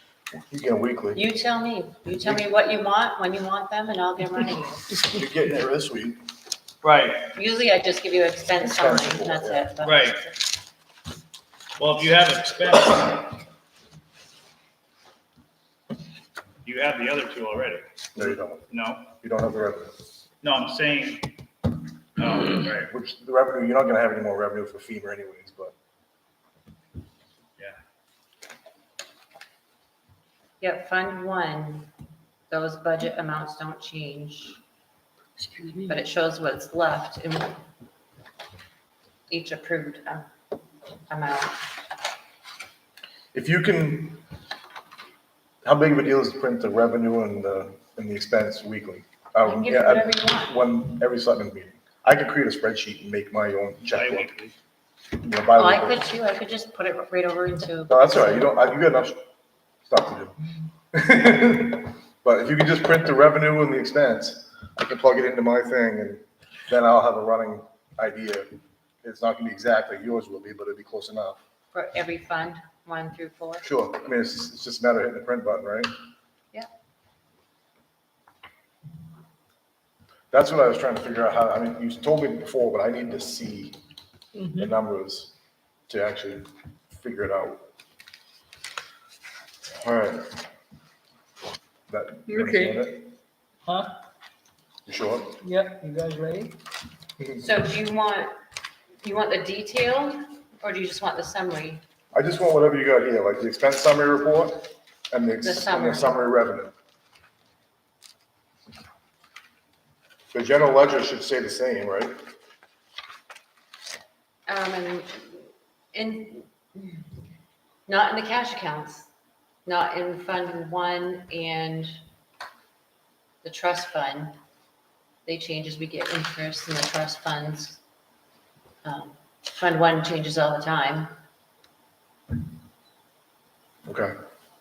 You get a weekly, You tell me, you tell me what you want, when you want them, and I'll get them running. you're getting it this week, Right. Usually I just give you expense summary, Expense and report, that's it. but- Right. Well, if you have expense, you have the other two already. no, you don't, No, you don't have the revenue. no, I'm saying, oh, right. Which the revenue, you're not gonna have any more revenue for FEMA anyways, but Yep, Fund One, those budget amounts don't change, but it shows what's left in each approved uh, amount. if you can, how big of a deal is to print the revenue and the, and the expense weekly? You Um, can give yeah, it whatever I- you want. When, every selectman meeting. I could create a spreadsheet and make my own checkbook. Bi-weekly. you know, Well, Oh, I bi-weekly. could too, I could just put it right over into, No, that's all right, you don't, I- you got enough stuff to do. But if you can just print the revenue and the expense, I can plug it into my thing and then I'll have a running idea. It's not gonna be exactly yours will be, but it'll be close enough. for every fund, one through four. Sure, I mean, it's, it's just a matter of hitting the print button, right? Yeah. That's what I was trying to figure out how, I mean, you told me before, but I need to see the numbers to actually figure it out. All right. That, you Okay. understand it? Huh? You sure? Yep, you guys ready? So do you want, you want the detail, or do you just want the summary? I just want whatever you got here, like the expense summary report and the, The ex- and the summary. summary revenue. The general ledger should stay the same, right? Um, and, in not in the cash accounts, not in Fund One and the trust fund. They change as we get interest in the trust funds. Um, Fund One changes all the time. Okay,